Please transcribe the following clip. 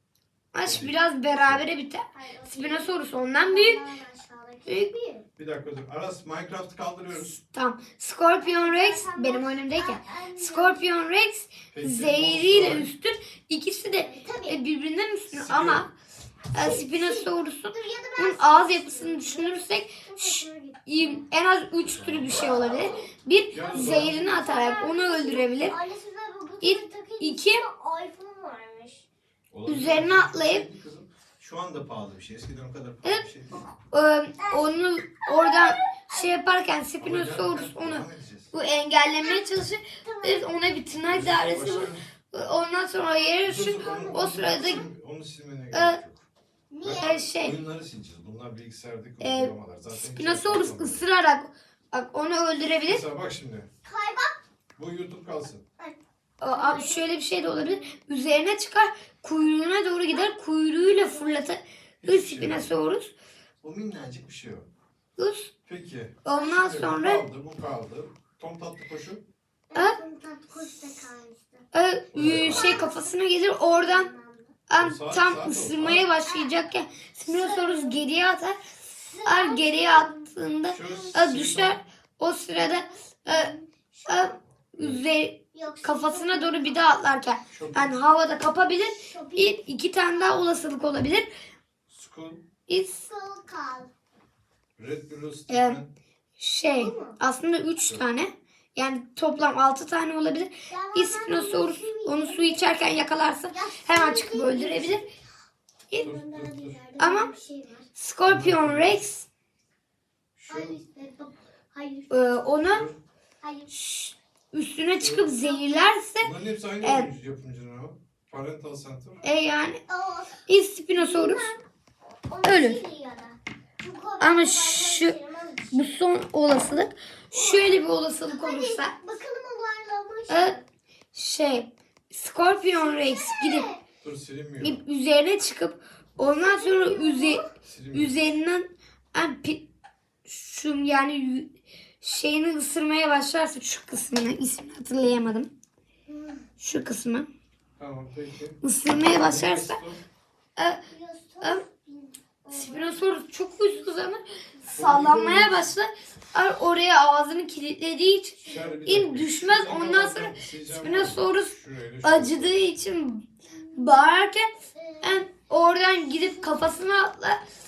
maç biraz berabere biter. Spinosaurus ondan büyük büyük. Bir dakika dur. Aras Minecraft'ı kaldırıyoruz. Tamam. Scorpion Rex benim önümdeyken. Scorpion Rex Peki, zehriyle Monster üstün. İkisi de e, birbirinden üstün ama Spinosaurus'un bunun ben ağız yapısını düşünürsek en az 3 türü bir şey olabilir. Bir zehrini atarak onu öldürebilir. Takınca iki iPhone varmış. Olabilir. Üzerine atlayıp- Şu anda pahalı bir şey. Eskiden o kadar pahalı bir şey değil. e, onu oradan şey yaparken Spinosaurus onu bu engellemeye çalışır. Biz ona bir tırnak dairesi. Ondan sonra yere düşür. O sırada Onu silmene gerek e, yok. Niye? e, şey Oyunları sileceğiz. Bunlar bilgisayardaki E, uygulamalar. Zaten hiç Spinosaurus yapamıyoruz. ısırarak bak, onu öldürebilir. Mesela bak şimdi. Kaybak. Bu YouTube kalsın. O, Abi şöyle bir şey de olabilir. Üzerine çıkar, kuyruğuna doğru gider, kuyruğuyla fırlatır. Hiçbir şey yok. Spinosaurus. Bu minnacık bir şey o. Peki. Ondan Şimdi sonra Bu kaldı, bu kaldı. Tom tatlı koşu. Ha? Tat koş da kalmıştı. e, e, şey kafasına gelir oradan Saat- tam saat ısırmaya saat. başlayacakken Spinosaurus geriye atar. Er geriye attığında e, düşer. O sırada e, e, üze- Yoksa kafasına doğru bir daha atlarken yani havada kapabilir. Bir, iki tane daha olasılık olabilir. Kal. Red Bull Stickman. şey aslında üç tane yani toplam altı tane olabilir. İspinosaurus onu su içerken yakalarsa hemen çıkıp öldürebilir. Ama- Bir şey Scorpion Rex e, onu üstüne çıkıp zehirlerse Bunların hepsi aynı Evet. oyuncu yapımcının o. Parental Center. e, yani O, Spinosaurus onu Ölür. o Ama şu-. Bu son olasılık. Şöyle bir olasılık olursa Hadi bakalım o varlamış. e, şey Scorpion Rex gidip Dur silinmiyor. üzerine çıkıp ondan sonra üze, Silinmiyor. üzerinden yani pi- şu yani şeyini ısırmaya başlarsa şu kısmını ismini hatırlayamadım. Şu kısmı Tamam peki. ısırmaya başlarsa e, Biliyorsun. Spinosaurus çok huysuz ama sallanmaya başlar. Er Oraya ağzını kilitlediği için in düşmez. Ondan sonra Spinosaurus acıdığı için bağırırken en oradan gidip kafasına atlar.